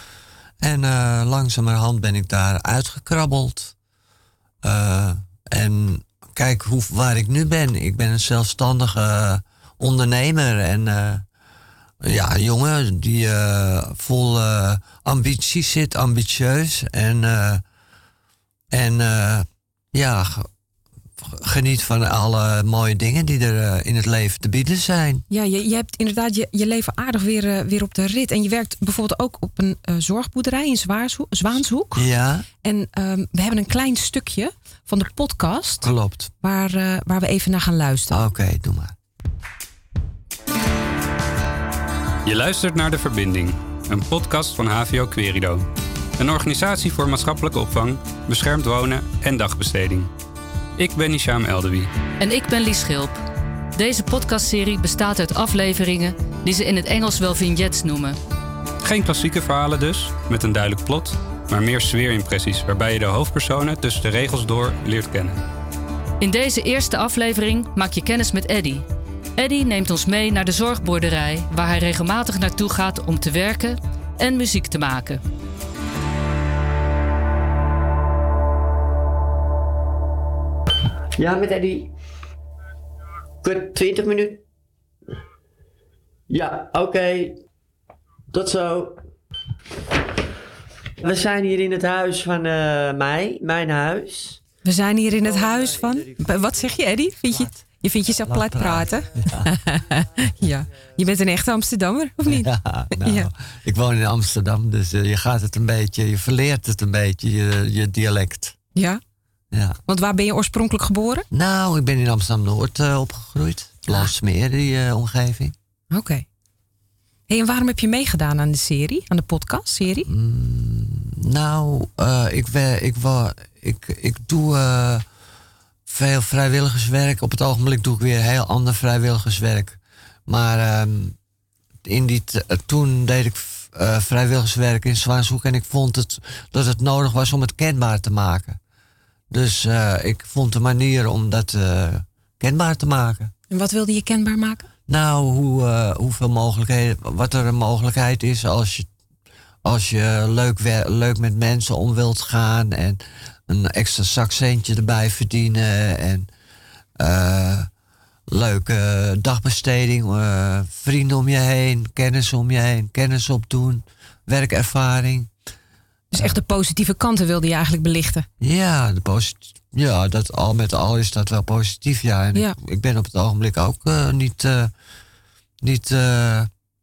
En langzamerhand ben ik daar uitgekrabbeld. en kijk hoe, waar ik nu ben. Ik ben een zelfstandige ondernemer en uh, ja, jongen die uh, vol uh, ambitie zit, ambitieus en, en ja, geniet van alle mooie dingen die er in het leven te bieden zijn. Ja, je, je hebt inderdaad je, je leven aardig weer, weer op de rit. En je werkt bijvoorbeeld ook op een zorgboerderij in Zwaarshoek, Zwaanshoek. Ja. En um, we hebben een klein stukje van de podcast. Klopt. Waar, waar we even naar gaan luisteren. Oké, okay, doe maar. Je luistert naar De Verbinding, een podcast van HVO Querido. Een organisatie voor maatschappelijke opvang, beschermd wonen en dagbesteding. Ik ben Isham Eldewi. En ik ben Lies Schilp. Deze podcastserie bestaat uit afleveringen die ze in het Engels wel vignettes noemen. Geen klassieke verhalen dus, met een duidelijk plot, maar meer sfeerimpressies waarbij je de hoofdpersonen tussen de regels door leert kennen. In deze eerste aflevering maak je kennis met Eddy. Eddy neemt ons mee naar de zorgboerderij, waar hij regelmatig naartoe gaat om te werken en muziek te maken. Ja, met Eddy. Kort 20 minuten. Ja, oké. Tot zo. We zijn hier in het huis van eh, mij, mijn huis. We zijn hier in het huis van. Wat zeg je, Eddy? Vind je, je vindt jezelf plat praten? Ja. Je bent een echte Amsterdammer, of niet? Ja, nou, Ja. ik woon in Amsterdam, dus eh, je gaat het een beetje, je verleert het een beetje, je, je dialect. Ja? Ja. Want waar ben je oorspronkelijk geboren? Nou, ik ben in Amsterdam-Noord eh, opgegroeid. Blasmeer, die eh, omgeving. Oké. Hey, en waarom heb je meegedaan aan de serie, aan de podcast-serie? Nou, eh, ik, ik, ik, ik doe veel vrijwilligerswerk. Op het ogenblik doe ik weer heel ander vrijwilligerswerk. Maar ehm, in die toen deed ik eh, vrijwilligerswerk in Zwanshoek en ik vond het, dat het nodig was om het kenbaar te maken. Dus eh, ik vond een manier om dat eh, kenbaar te maken. En wat wilde je kenbaar maken? Nou, hoe, hoeveel mogelijkheden, wat er een mogelijkheid is als je, als je leuk, leuk met mensen om wilt gaan en een extra zakcentje erbij verdienen en eh, leuke dagbesteding, eh, vrienden om je heen, kennis om je heen, kennis opdoen, werkervaring. Dus echt de positieve kanten wilde je eigenlijk belichten. Ja, de ja dat al met al is dat wel positief, ja. En Ja. Ik, ik ben op het ogenblik ook eh, niet, niet